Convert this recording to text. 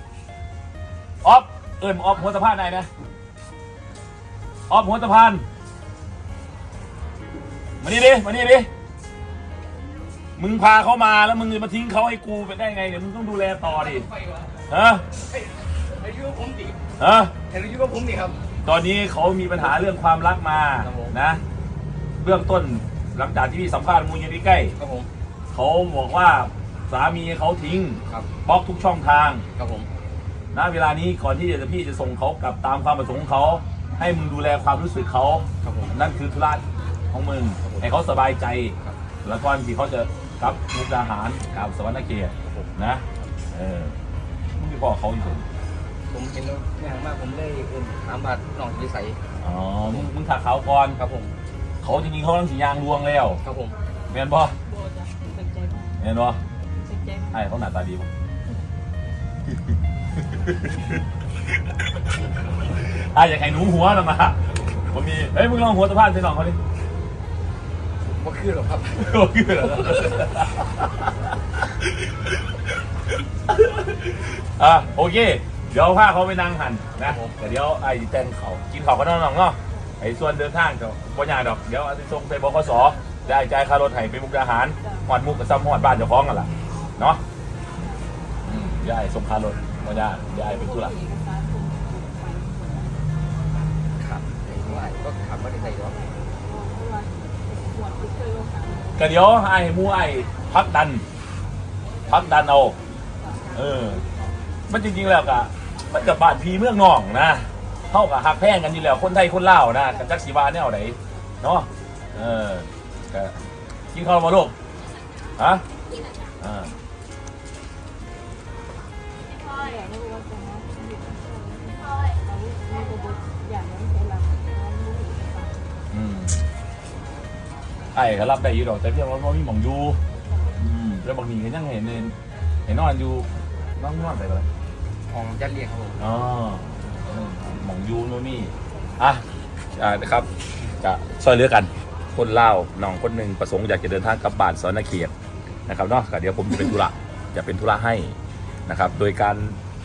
อ๊อฟ เอิญออฟหัวสะพานไหนนะออฟหัวสะพานมานี่ดิมานี่ดิมึงพาเขามาแล้วมึงจะมาทิ้งเขาให้กูไปได้ไงเดี๋ยวมึงต้องดูแลต่อดิฮะอายุผมดิฮะเห็นอายุก็ผมดิครับ ตอนนี้เขามีปัญหาเรื่องความรักมาครับผม นะ เบื้องต้นหลังจากที่พี่สัมภาษณ์มูลนิธิใกล้ครับผม เขาบอกว่าสามีเขาทิ้งครับบล็อกทุกช่องทาง ครับผม นะเวลานี้ก่อนที่จะพี่จะส่งเขากลับตามความประสงค์ของเขา ให้มึงดูแลความรู้สึกเขาครับผมนั่นคือธุระของมึงครับผมให้เขาสบายใจ ครับ แล้วก่อนที่เขาจะกลับมุกดาหารกลับสวรรณเขตครับผม นะเออมึงไปบอกเขาอยู่สิผมเห็นแล้วอย่างมากผมเลยเอิ่มถามบาทน้องวิสัยอ๋อ มึงมึงถักเขาก่อน ครับผมเขาจริงๆเขาต้องสียางลวงแล้วครับผมเมียนบ่โบจะสนใจมากเมียนบ่สนใจมากไอ้เขาหน้าตาดี ป่ะไอ้อยากให้หนูหัวนะมาผมมีเฮ้ยมึงลองหัวสะพานใส่หน่องเขาดิบ่คือหรอกครับโอเคเหรออะโอเค เดี๋ยวพาเขาไปนั่งหันนะแต่เดี๋ยวไอ้แต่งเขากินเขาก็นอนๆเนาะไอ้ส่วนเดินทางก็บ่ยากดอกเดี๋ยวเอาไปส่งไปบกสได้จ่ายค่ารถให้ไปมุกดาหารหอดมุกกับซ้ำหอดบ้านเจ้าของกันล่ะเนาะอืมยายส่งค่ารถ บ่ยากยายเป็นธุระเอกสารส่งไปครับไอ้ว่าก็ขับมาได้ไงหรอกเพราะว่าปวดไปเคยว่าการก็เดี๋ยวไอ้หมูไอ้พักดัน พักดันเอาเออ มันจริงๆแล้วกะมันกับบ้านพีเมืองนองนะเท่ากับหักแพงกันอยู่แล้วคนไทยคนลาวนะกับจักสีบาแนวไหนเนาะเออก็กินข้าวมาลูกฮะอ่าพ่ ออยากรู้ว่าจะนะพ่อเขาไม่จะบอกอย่างนั้นใช้หลักน้องรู้เอกสารอืมไอ้ก็รับได้อยู่ดอกแต่เพียงว่าบ่มีหมองอยู่อืมแล้วบางทีก็ยังเห็นเห็นเห็นนอนอยู่นอนนอนไปเลย ของจัดเรียงครับผมอ๋ออืมหมองยูโนมี่ อะอ่านะครับจะซอยเหลือกัน คนเล่าวน้องคนหนึ่งประสงค์อยากจะเดินทางกลับบ้านสอนนาเขียดนะครับเนาะก็เดี๋ยวผมจะเป็นธุระ จะเป็นธุระให้ นะครับ โดยการ